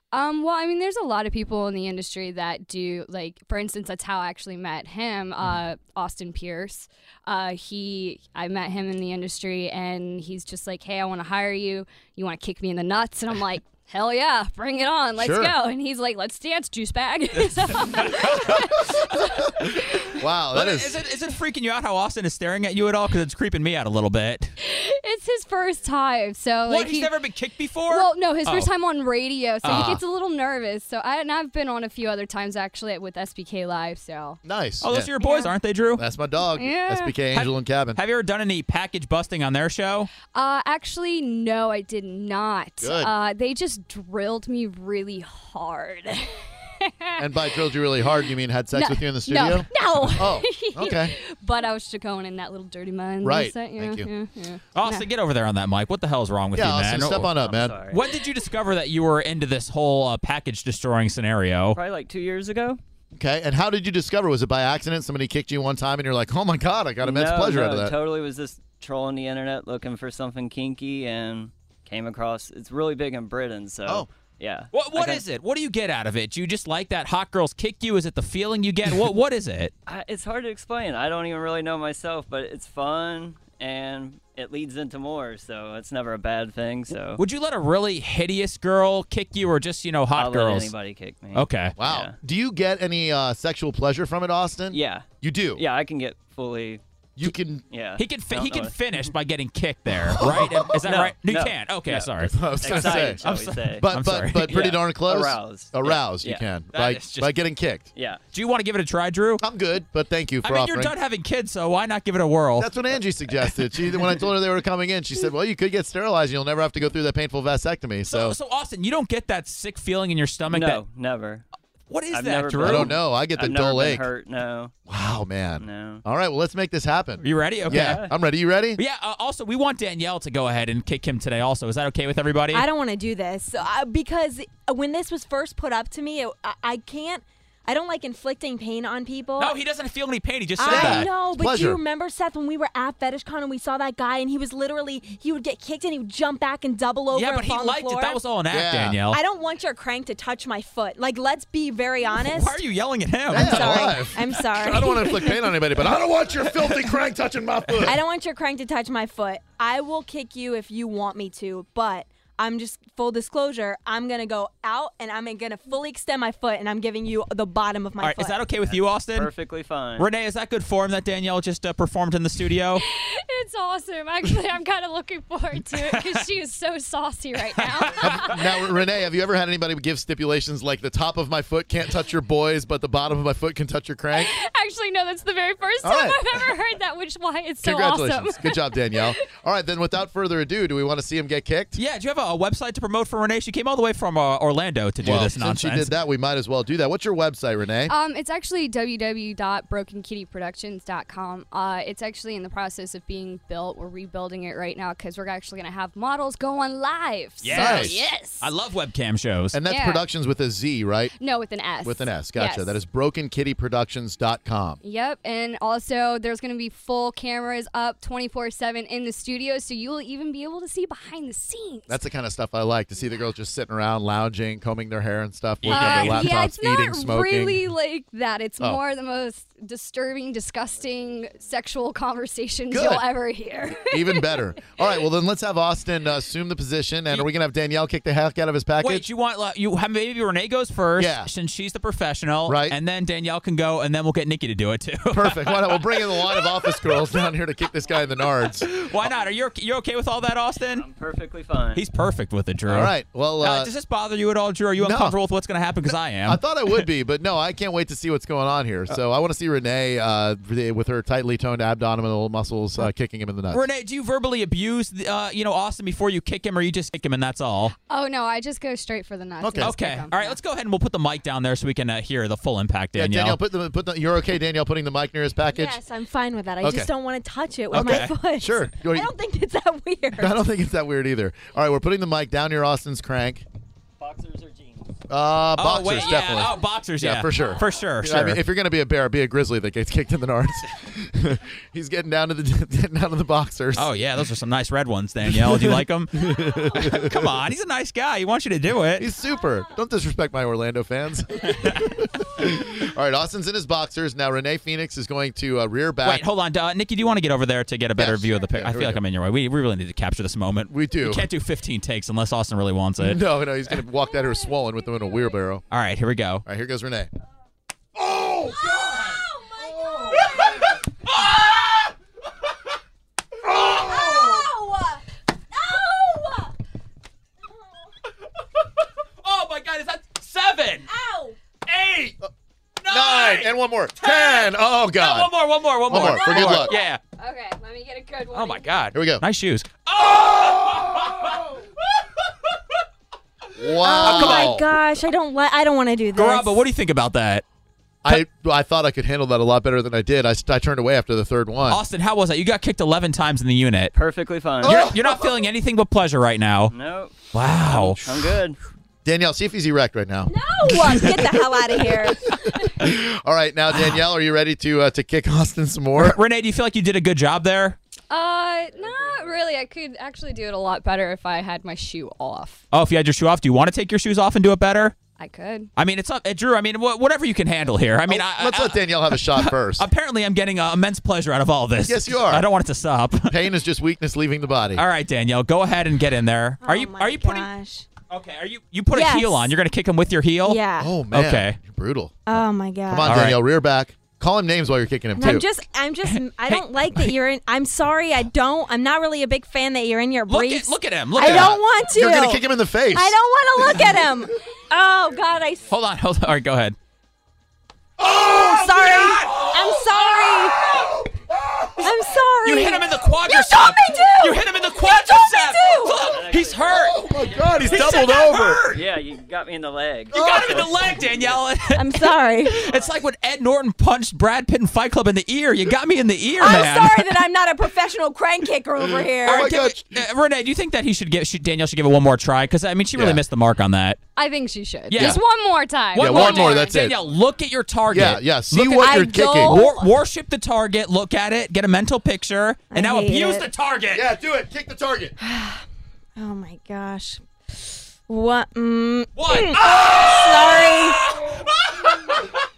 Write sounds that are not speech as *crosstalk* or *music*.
Um, well, I mean, there's a lot of people in the industry that do like, for instance, that's how I actually met him, Mm-hmm. uh, Austin Pierce. Uh, he, I met *laughs* him in the industry, and he's just like, "Hey, I want to hire you. You want to kick me in the nuts?" And I'm like, hell yeah, bring it on, let's Sure. go. And he's like, let's dance, juice *laughs* bag. *laughs* Wow, that But is. it, is it freaking you out how Austin is staring at you at all? Because it's creeping me out a little bit. it's his first time, so what? like He's he- never been kicked before? Well, no, his first Oh. time on radio, so Ah. he gets a little nervous. So I and I've been on a few other times actually with SBK Live. So Nice. Oh, those Yeah. are your boys, aren't they, Drew? That's my dog. Yeah. SBK Angel and Cabin. Have you ever done any package busting on their show? uh, actually, no, I did not. Good. Uh, they just drilled me really hard. and by drilled you really hard, you mean had sex No, with you in the studio? *laughs* No, no. Oh, okay. But I was just going in that little dirty mind. Right. mindset, you Thank know, you. yeah, yeah. Austin, get over there on that mic. What the hell's wrong with yeah, you, man? Austin, step on up, man. Sorry. When did you discover that you were into this whole uh, package destroying scenario? Probably like two years ago. Okay, and how did you discover? Was it by accident? Somebody kicked you one time, and you're like, "Oh my god, I got immense no, pleasure no, out of that." Totally was just trolling the internet looking for something kinky and came across. It's really big in Britain, so Oh. yeah. What What is Okay. it? What do you get out of it? Do you just like that hot girls kick you? Is it the feeling you get? What What is it? I, it's hard to explain. I don't even really know myself, but it's fun and it leads into more, so it's never a bad thing. So Would you let a really hideous girl kick you, or just you know hot I'll girls? let anybody kick me. Okay. Wow. Yeah. Do you get any uh, sexual pleasure from it, Austin? Yeah. you do. Yeah, I can get fully. you can. Yeah. He can fi- Don't he know can it. finish by getting kicked *laughs* there, right? Is that No, right? You no, can't. Okay, *laughs* no. sorry. I was gonna say, Excited, shall we say? but I'm but sorry. but pretty Yeah. darn close. Aroused. Yeah. Aroused, you Yeah. can That by is just- by getting kicked. yeah. Do you want to give it a try, Drew? I'm good, but thank you for I mean, offering. you're done having kids, so why not give it a whirl? That's what Angie suggested. She when I told her they were coming in, she said, "Well, you could get sterilized. and You'll never have to go through that painful vasectomy." so, So, so Austin, you don't get that sick feeling in your stomach. no, That, never. what is I've that, never Drew? been- I don't know. I get the I've never dull been ache. hurt. No, Wow, man. no. All right, well, let's make this happen. You ready? Okay. Yeah, I'm ready. You ready? Yeah, uh, also, we want Danielle to go ahead and kick him today, also. Is that okay with everybody? I don't want to do this so I, because when this was first put up to me, it, I, I can't. I don't like inflicting pain on people. No, he doesn't feel any pain. He just said I that. know, It's but do pleasure. you remember Seth when we were at FetishCon and we saw that guy and he was literally he would get kicked and he would jump back and double over. Yeah, and but he fall on the liked it. floor? That was all an act, Yeah. Danielle. I don't want your crank to touch my foot. Like, let's be very honest. Why are you yelling at him? Yeah. I'm sorry. alive? I'm sorry. I don't want to inflict pain on anybody, but *laughs* I don't want your filthy crank touching my foot. I don't want your crank to touch my foot. I will kick you if you want *laughs* me to, but I'm just full disclosure. I'm gonna go out and I'm gonna fully extend my foot, and I'm giving you the bottom of my All right, foot. is that okay with you, Austin? Perfectly fine. Renee, is that good form that Danielle just uh, performed in the studio? It's awesome. Actually, I'm kind of looking forward to it because she is so saucy right *laughs* now. Now, Renee, have you ever had anybody give stipulations like the top of my foot can't touch your boys, but the bottom of my foot can touch your crank? Actually, no, that's the very first All time right. I've ever heard that, which is why it's *laughs* so Congratulations. awesome. Good job, *laughs* Danielle. All right, then without further ado, do we want to see him get kicked? yeah, do you have a, a website to promote for Renee? She came all the way from uh, Orlando to do Well, this since nonsense. she did that, we might as well do that. What's your website, Renee? Um, it's actually www.brokenkittyproductions.com. Uh, it's actually in the process of being built. We're rebuilding it right now because we're actually going to have models go on live. So, Yes. yes. I love webcam shows. and that's yeah. productions with a Z, right? no, with an S. With an S. Gotcha. Yes. That is brokenkittyproductions.com. Yep, and also there's going to be full cameras up 24/7 in the studio, so you will even be able to see behind the scenes. That's the kind of stuff I like to see the girls just sitting around, lounging, combing their hair and stuff, working Uh, on their laptops, yeah, it's eating, not smoking. *laughs* really like that. It's Oh. more the most disturbing, disgusting sexual conversations Good. you'll ever hear. *laughs* Even better. All right, well then let's have Austin uh, assume the position, and are we gonna have Danielle kick the heck out of his Wait, package? you *laughs* want like, you have maybe Renee goes first, Yeah. since she's the professional, Right. And then Danielle can go, and then we'll get Nikki to do it too. Perfect. Why not? We'll bring in a lot of office girls down here to kick this guy in the nards. *laughs* Why not? Are you you okay with all that, Austin? I'm perfectly fine. He's perfect with it, Drew. All right. Well, Uh, uh, does this bother you at all, Drew? Are you No. uncomfortable with what's going to happen? Because I am. I thought I would be, but no, I can't wait to see what's going on here. Uh, So I want to see Renee uh, with her tightly toned abdominal muscles uh, kicking him in the nuts. Renee, do you verbally abuse the, uh, you know Austin before you kick him, or you just kick him and that's all? oh no, I just go straight for the nuts. Okay. and just Okay. kick 'em. All right. Let's go ahead and we'll put the mic down there so we can uh, hear the full impact, yeah, Danielle. Danielle, put the put the. You're okay, Danielle, putting the mic near his package. Yes, I'm fine with that. I Okay. just don't want to touch it with Okay, my foot. sure. I don't think it's that *laughs* weird. I don't think it's that weird either. All right, we're putting the mic down near Austin's crank. Boxers or jeans? Uh, boxers, oh, wait, yeah. definitely. Oh, boxers, Yeah, yeah. for sure. For sure, sure. I mean, if you're gonna be a bear, be a grizzly that gets kicked in the nards. *laughs* He's getting down to the *laughs* getting down to the boxers. oh, yeah, those are some nice red ones, Danielle. Do you *laughs* like them? Come on, he's a nice guy. He wants you to do it. He's super. Don't disrespect my Orlando *laughs* fans. All right, Austin's in his boxers now. Renee Phoenix is going to uh, rear back. Wait, hold on. Uh, Nikki, do you want to get over there to get a better Yes. view of the Yeah, picture? I here we feel like go. I'm in your way. We, we really need to capture this moment. We do. We can't do 15 takes unless Austin really wants *laughs* *laughs* it. No, no, he's gonna walk that her swollen with him in a wheelbarrow. All All right, here we go. right, here goes Renee. Ah! Oh, my God, is that seven? Ow! Eight? Nine and one more. Ten. Oh God. One more, one more, one, One more, for good luck. Yeah. Okay, let me get a good one. Oh, my God. Here we go. Nice shoes. Wow. Oh my gosh, I don't like. I don't want to do this. Garaba, what do you think about that? I I thought I could handle that a lot better than I did. I, s- I turned away after the third one. Austin, how was that? You got kicked 11 times in the unit. Perfectly fine. Oh. Oh. You're, you're not feeling anything but pleasure right now. Nope. Wow. I'm good. Danielle, see if he's erect right now. No, *laughs* get the hell out of here. All right, Ah. now Danielle, are you ready to uh, to kick *laughs* Austin some more? Renee, do you feel like you did a good job there? *laughs* Uh, not really. I could actually do it a lot better if I had my shoe off. Oh, if you had your shoe off, do you want to take your shoes off and do it better? I could. I mean, it's up, uh, Drew. I mean, wh- whatever you can handle here. I mean, I, Oh, Let's I- let Danielle have a shot first. apparently I'm getting uh, immense pleasure out of all this. Yes, you are. I don't want it *laughs* to stop. Pain is just weakness leaving the body. all right, Danielle, go ahead and get in there. Are Oh you my are you putting Gosh. Okay, are you you put Yes. a heel on. You're going to kick him with your heel? Yeah. Oh man. Okay. You're brutal. Oh my god. Come on, All right. Danielle, rear back. Call him names while you're kicking him too. I'm just, I'm just, I don't like that you're in. I'm sorry, I don't. I'm not really a big fan that you're in your Look briefs. at look at him. Look I at don't him. want to. you're gonna kick him in the face. I don't want to look at him. Oh God, I. Hold on. Hold on. All right, go ahead. am sorry. I'm sorry. I'm sorry. You hit him in the quadricep. You told me to. You hit him in the told me quadricep. to. Look, he's hurt. Oh my God, he's He said doubled that over. hurt. Yeah, you got me in the leg. You got him in the leg, Danielle. I'm sorry. *laughs* it's like when Ed Norton punched Brad Pitt in Fight Club in the ear. You got me in the ear, I'm man. sorry that I'm not a professional crank kicker over here. All right, Oh my give God. it- uh, Renee, do you think that he should give should, Danielle should give it one more try? Because I mean, she really Yeah. missed the mark on that. I think she should. Yeah. Just one more time. Yeah, one more, that's it. Danielle, look at your target. Yeah, yeah. See Look at- what I you're don't- kicking. Wor- worship the target. Look at it. Get a mental picture, and now hate abuse it. the target. Yeah, do it. Kick the target. Oh my gosh. What? Mm, One. sorry.